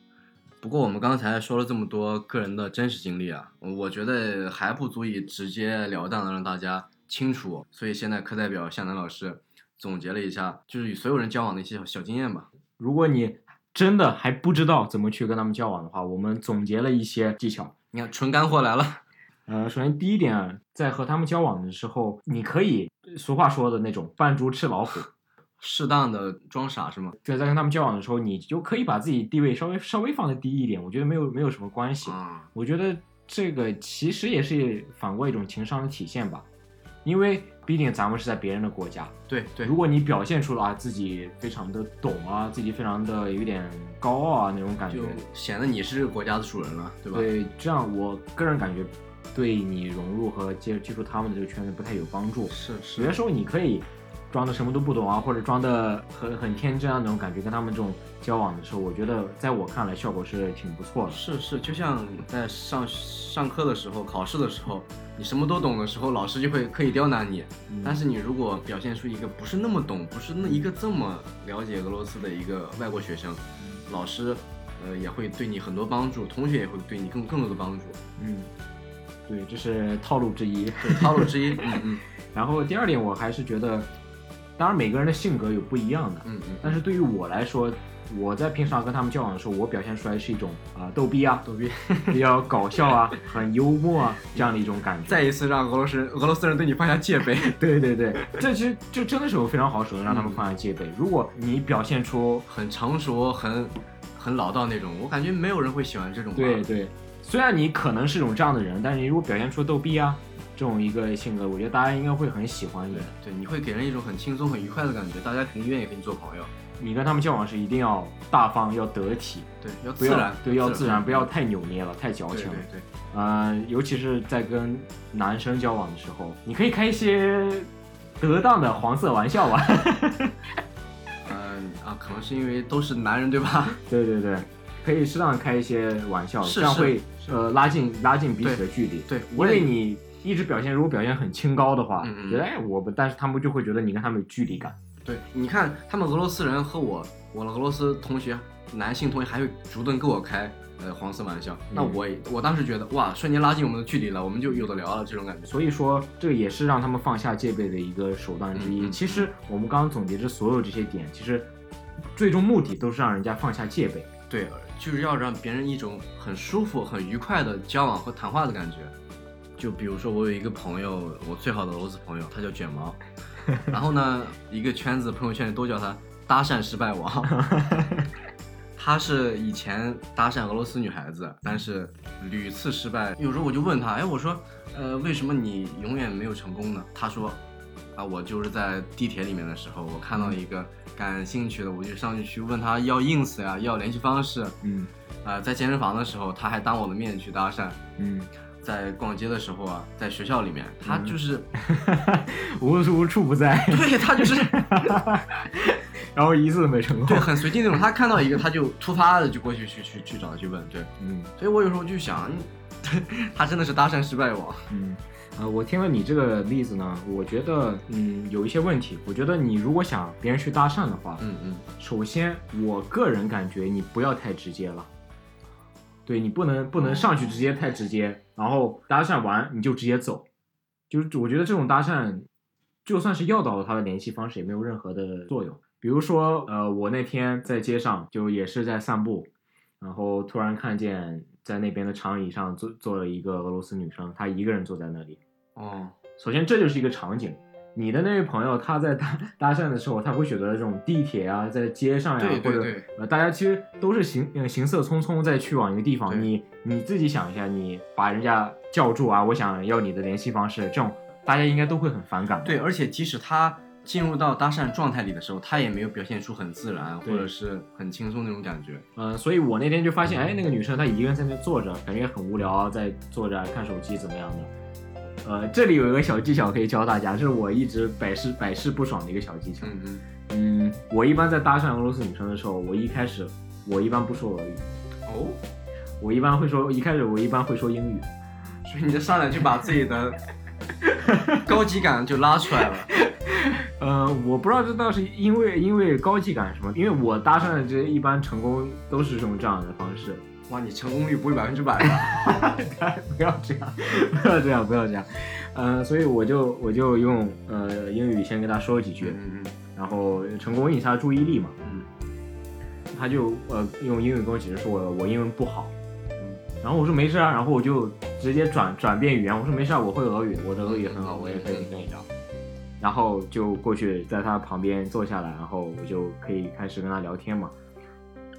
不过我们刚才说了这么多个人的真实经历啊，我觉得还不足以直截了当的让大家清楚。所以现在课代表夏楠老师总结了一下，就是与所有人交往的一些小小经验吧。如果你真的还不知道怎么去跟他们交往的话，我们总结了一些技巧。你看，纯干货来了。呃，首先第一点，在和他们交往的时候，你可以俗话说的那种扮猪吃老虎，适当的装傻是吗？对，在跟他们交往的时候，你就可以把自己地位稍微稍微放的低一点，我觉得没有没有什么关系。啊，我觉得这个其实也是反过一种情商的体现吧，因为毕竟咱们是在别人的国家，对对如，果你表现出了啊自己非常的懂啊，自己非常的有点高傲啊那种感觉就，显得你是这个国家的主人了，对吧？对，这样我个人感觉对你融入和接接触他们的这个圈子不太有帮助。是有些时候你可以装的什么都不懂啊，或者装的很很天真啊那种感觉，跟他们这种交往的时候，我觉得在我看来效果是挺不错的。是是，就像在上上课的时候、考试的时候，你什么都懂的时候，老师就会刻意刁难你。嗯但是你如果表现出一个不是那么懂、不是那一个这么了解俄罗斯的一个外国学生，老师呃也会对你很多帮助，同学也会对你更更多的帮助，嗯，对，这是套路之一。对，套路之一。嗯嗯 然后第二点，我还是觉得，当然每个人的性格有不一样的，嗯嗯，但是对于我来说，我在平常跟他们交往的时候，我表现出来是一种啊、逗逼啊，逗逼，比较搞笑 啊，很幽默啊这样的一种感觉。再一次让俄罗斯人俄罗斯人对你放下戒备。对对 对，这其实这真的是我非常好的手段，让他们放下戒备。如果你表现出很成熟、很很老道那种，我感觉没有人会喜欢这种吧。对对，虽然你可能是种这样的人，但是你如果表现出逗逼啊这种一个性格，我觉得大家应该会很喜欢你的。对你会给人一种很轻松、很愉快的感觉，大家肯定愿意和你做朋友。你跟他们交往时一定要大方，要得体，对，要不自要然，对要自然，不要对太扭捏了，太矫对情了。对对，呃，尤其是在跟男生交往的时候，你可以开一些得当的黄色玩笑 吧。嗯、啊，可能是因为都是男人对吧？ 对对对，可以适当地开一些玩笑，是这样是会是呃拉近拉近彼此的距离。对，因我也为你一直表现，如果表现很清高的话，嗯嗯觉得哎我不，但是他们就会觉得你跟他们有距离感。对，你看他们俄罗斯人和我，我的俄罗斯同学，男性同学还会主动跟我开。呃，黄色玩笑，那嗯我也我当时觉得哇，瞬间拉近我们的距离了，我们就有的聊了，这种感觉。所以说，这个也是让他们放下戒备的一个手段之一。嗯嗯其实我们刚刚总结这所有这些点，其实最终目的都是让人家放下戒备。对，就是要让别人一种很舒服、很愉快的交往和谈话的感觉。就比如说，我有一个朋友，我最好的俄罗斯朋友，他叫卷毛，然后呢，一个圈子朋友圈里都叫他搭讪失败王。 他是以前搭讪俄罗斯女孩子，但是屡次失败。有时候我就问他，哎，我说，呃，为什么你永远没有成功呢？他说，啊，我就是在地铁里面的时候，我看到一个感兴趣的，我就上去去问他要 ins 呀、要联系方式。嗯啊、在健身房的时候，他还当我的面去搭讪。嗯， 在逛街的时候啊，在学校里面，他就是， 无无处不在， 对他就是，然后一次都没成对，功。很随机那种。他看到一个，他就突发的就过去去去去找他去问，对。嗯所以我有时候就想， 嗯他真的是搭讪失败王。嗯，呃，我听了你这个例子呢，我觉得嗯有一些问题。我觉得你如果想别人去搭讪的话，嗯嗯，首先，我个人感觉你不要太直接了，对你不能不能上去直接太直接，然后搭讪完你就直接走，就是我觉得这种搭讪，就算是要到了他的联系方式也没有任何的作用。比如说，呃，我那天在街上就也是在散步，然后突然看见在那边的长椅上坐坐了一个俄罗斯女生，她一个人坐在那里，哦，首先这就是一个场景。你的那位朋友，他在搭 搭讪的时候，他会选择这种地铁啊，在街上呀、对对或者对呃，大家其实都是行呃行色匆匆在去往一个地方。对你你自己想一下，你把人家叫住啊，我想要你的联系方式，这种大家应该都会很反感吧。对，而且即使他进入到搭讪状态里的时候，他也没有表现出很自然对或者是很轻松那种感觉。嗯，所以我那天就发现，哎，那个女生她一个人在那坐着，感觉很无聊，啊在坐着看手机怎么样的。呃，这里有一个小技巧可以教大家，这是我一直百试百试不爽的一个小技巧。嗯嗯，嗯，我一般在搭讪俄罗斯女生的时候，我一开始我一般不说俄语，哦，我一般会说，一开始我一般会说英语。所以你这上来就把自己 的高级感就拉出来了。呃，我不知道这倒是因为因为高级感什么，因为我搭讪的这一般成功都是用这样的方式。 哇，你成功率不会百分之百吧？不要这样，不要这样，不要这样。呃，所以我就我就用呃英语先跟他说几句，嗯嗯然后成功引起他注意力嘛。嗯他就呃用英语跟我解释说我我英文不好，然后我说没事啊，然后我就直接转转变语言，我说没事啊，我会俄语，我的俄语很好，我也可以跟你聊。然后就过去在他旁边坐下来，然后我就可以开始跟他聊天嘛。嗯。